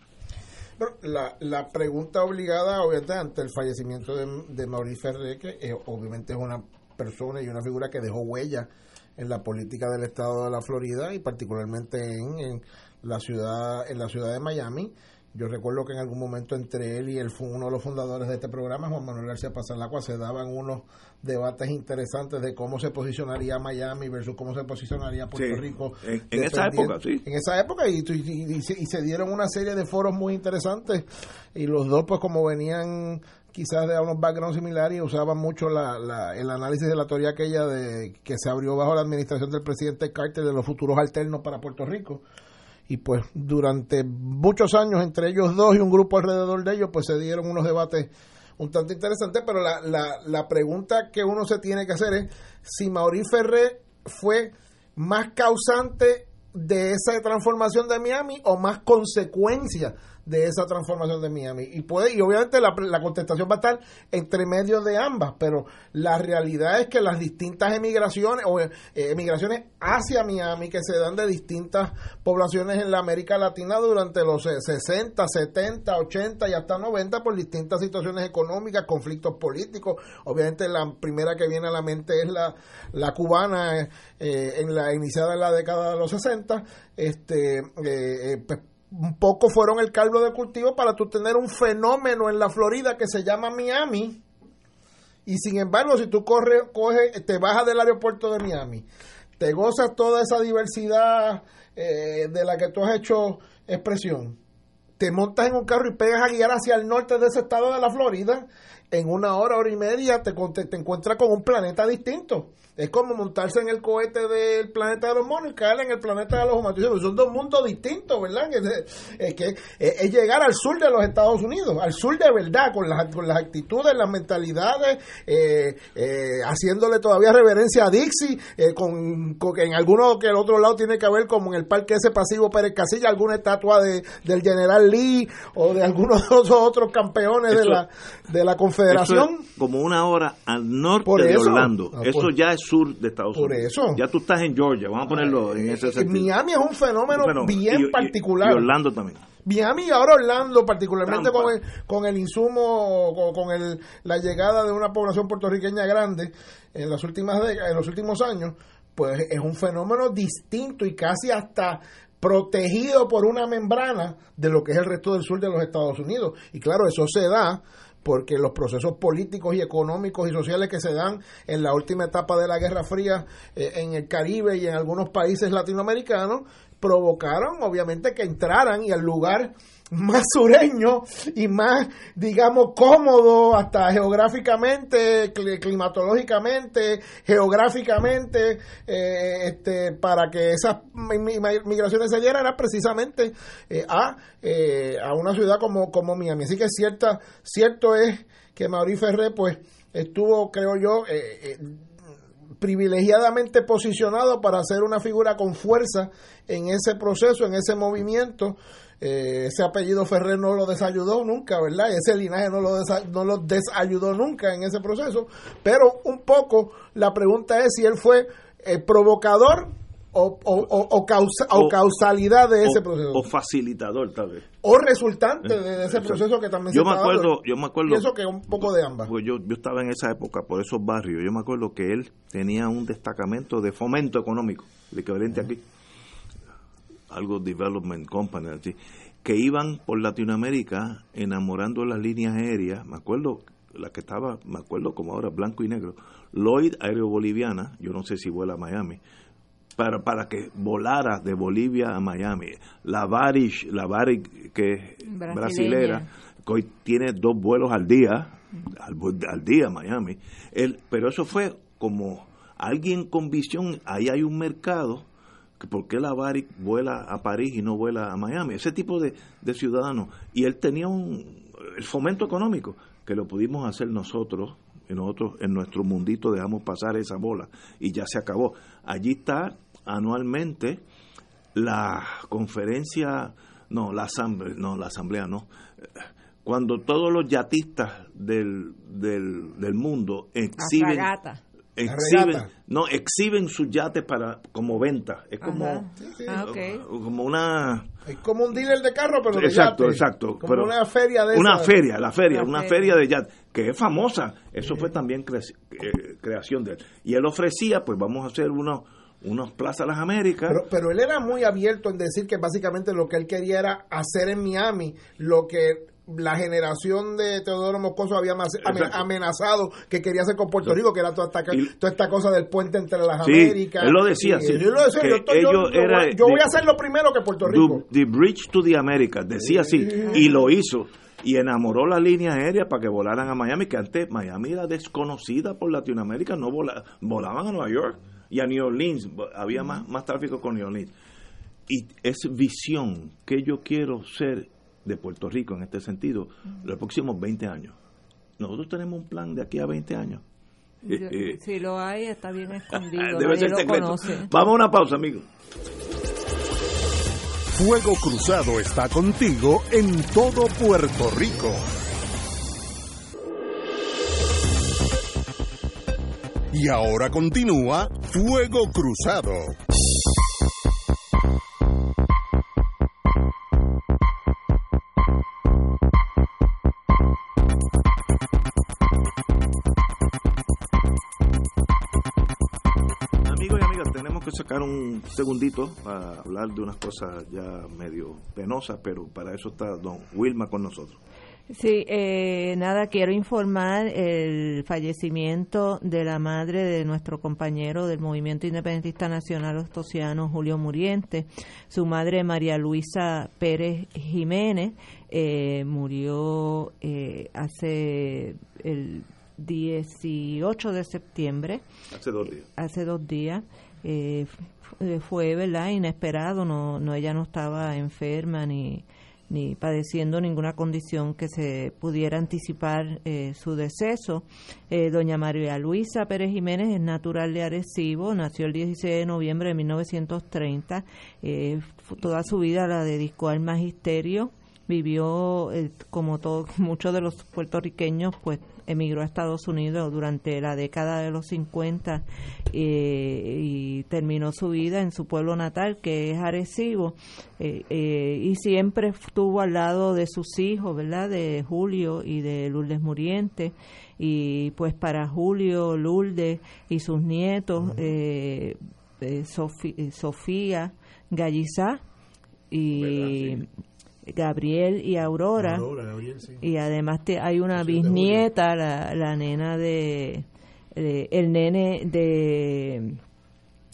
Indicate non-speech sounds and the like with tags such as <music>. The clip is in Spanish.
La, pregunta obligada, obviamente, ante el fallecimiento de, de Ferrer, que eh, obviamente es una persona y una figura que dejó huella en la política del estado de la Florida y particularmente en, en la ciudad en la ciudad de Miami yo recuerdo que en algún momento entre él y fue uno de los fundadores de este programa, Juan Manuel García Pasalacua, se daban unos debates interesantes de cómo se posicionaría Miami versus cómo se posicionaría Puerto Sí, Rico. en- en esa época, sí. En esa época y, y- y y se dieron una serie de foros muy interesantes y los dos pues como venían quizás de unos backgrounds similares y usaban mucho la, la- el análisis de la teoría aquella de que se abrió bajo la administración del presidente Carter de los futuros alternos para Puerto Rico. Y pues durante muchos años entre ellos dos y un grupo alrededor de ellos pues se dieron unos debates un tanto interesantes pero la, la, la pregunta que uno se tiene que hacer es si Maurice Ferré fue más causante de esa transformación de Miami o más consecuencia de esa transformación de Miami y puede y obviamente la, la contestación va a estar entre medio de ambas pero la realidad es que las distintas emigraciones o eh, emigraciones hacia Miami que se dan de distintas poblaciones en la América Latina durante los eh, 60, 70, 80 y hasta 90 por distintas situaciones económicas, conflictos políticos. Obviamente la primera que viene a la mente es la, la cubana eh, en la iniciada en la década de los 60. Este, eh, eh, pues, un poco fueron el caldo de cultivo para tú tener un fenómeno en la Florida que se llama Miami. Y sin embargo, si tú corres, coges, te bajas del aeropuerto de Miami, te gozas toda esa diversidad eh, de la que tú has hecho expresión, te montas en un carro y pegas a guiar hacia el norte de ese estado de la Florida, en una hora, hora y media te, te encuentras con un planeta distinto. Es como montarse en el cohete del planeta de los monos y caer en el planeta de los humanos. Son dos mundos distintos, ¿verdad? Es, es que es, es llegar al sur de los Estados Unidos, al sur de verdad, con las, con las actitudes, las mentalidades, eh, eh, haciéndole todavía reverencia a Dixie, eh, con, con que en alguno que el otro lado tiene que haber, como en el parque ese pasivo Pérez Casilla, alguna estatua de, del general Lee o de algunos <laughs> de esos otros campeones de la, de la Confederación. como una hora al norte de. Orlando. Ah, eso por- ya es sur de Estados Por Unidos. eso. Ya tú estás en Georgia. Vamos a ponerlo en ese Eh, sentido. Miami es un fenómeno bien y- particular. Y Orlando también. Miami y ahora Orlando, particularmente con el, con el insumo, con, con el, la llegada de una población puertorriqueña grande en las últimas décadas, en los últimos años, pues es un fenómeno distinto y casi hasta protegido por una membrana de lo que es el resto del sur de los Estados Unidos. Y claro, eso se da porque los procesos políticos y económicos y sociales que se dan en la última etapa de la Guerra Fría eh, en el Caribe y en algunos países latinoamericanos provocaron obviamente que entraran y al lugar más sureño y más, digamos, cómodo hasta geográficamente, climatológicamente, geográficamente, eh, este, para que esas migraciones se dieran era precisamente eh, a, eh, a una ciudad como, como Miami. Así que cierta, cierto es que Mauricio Ferré, pues, estuvo, creo yo, privilegiadamente posicionado para ser una figura con fuerza en ese proceso, en ese movimiento. Eh, ese apellido Ferrer no lo desayudó nunca, ¿verdad? Ese linaje no lo, no lo desayudó nunca en ese proceso. Pero un poco la pregunta es si él fue el provocador o, o, causalidad de ese proceso. O facilitador, tal vez. O resultante de, ese proceso que también yo me acuerdo, Yo me acuerdo. Pienso que un poco de ambas. Pues yo, yo estaba en esa época por esos barrios. Yo me acuerdo que él tenía un destacamento de fomento económico, el equivalente aquí algo Development Company, que iban por Latinoamérica enamorando las líneas aéreas, me acuerdo la que estaba, me acuerdo como ahora, blanco y negro, Lloyd Aéreo Boliviana, yo no sé si vuela a Miami, para, para que volara de Bolivia a Miami. La Varish, la Varish que es brasilera, que hoy tiene dos vuelos al día, al, al día a Miami. El, pero eso fue como alguien con visión, ahí hay un mercado por qué la Baric vuela a París y no vuela a Miami, ese tipo de, de ciudadanos. Y él tenía un el fomento económico, que lo pudimos hacer nosotros, y nosotros en nuestro mundito dejamos pasar esa bola y ya se acabó. Allí está anualmente la conferencia, no, la asamblea, no, la asamblea no. Cuando todos los yatistas del, del, del mundo exhiben, exhiben, no exhiben sus yates para como venta. Es como ah, como una es como un dealer de carro pero exacto exacto como una feria de una feria la feria una, feria. de yates que es famosa. Eso fue también eh, creación de él. Y él ofrecía pues vamos a hacer unos unos Plaza Las Américas. Pero, pero él era muy abierto en decir que básicamente lo que él quería era hacer en Miami lo que la generación de Teodoro Moscoso había amenazado que quería hacer con Puerto Rico, que era toda esta, toda esta cosa del puente entre las Américas. Él lo decía, sí. Yo, voy, a hacer lo primero que Puerto Rico. The, Bridge to the Americas, decía así, y lo hizo. Y enamoró la línea aérea para que volaran a Miami, que antes Miami era desconocida por Latinoamérica, no volaban a Nueva York y a New Orleans, había más, más tráfico con New Orleans. Y es visión que yo quiero ser de Puerto Rico en este sentido los próximos 20 años. Nosotros tenemos un plan de aquí a 20 años. Eh, eh, si lo hay, está bien <laughs> escondido. Debe ser secreto. Vamos a una pausa, amigos. Fuego Cruzado está contigo en todo Puerto Rico. Y ahora continúa Fuego Cruzado. Sacar un segundito para hablar de unas cosas ya medio penosas, pero para eso está don Wilma con nosotros. Sí, eh, nada, quiero informar el fallecimiento de la madre de nuestro compañero del Movimiento Independentista Nacional Ostosiano, Julio Muriente. Su madre, María Luisa Pérez Jiménez, eh, murió eh, hace el 18 de septiembre. Hace dos días. Hace dos días. Eh, fue verdad inesperado no no ella no estaba enferma ni ni padeciendo ninguna condición que se pudiera anticipar eh, su deceso. Eh, doña María Luisa Pérez Jiménez es natural de Arecibo, nació el 16 de noviembre de 1930, toda su vida la dedicó al magisterio, vivió como todos <laughs> muchos de los puertorriqueños pues emigró a Estados Unidos durante la década de los 50 eh, y terminó su vida en su pueblo natal, que es Arecibo, eh, eh, y siempre estuvo al lado de sus hijos, ¿verdad? De Julio y de Lourdes Muriente. Y pues para Julio, Lourdes y sus nietos, Sofía, Gallizá y Gabriel y Aurora. Y además te, hay una bisnieta, la, la nena de, el nene de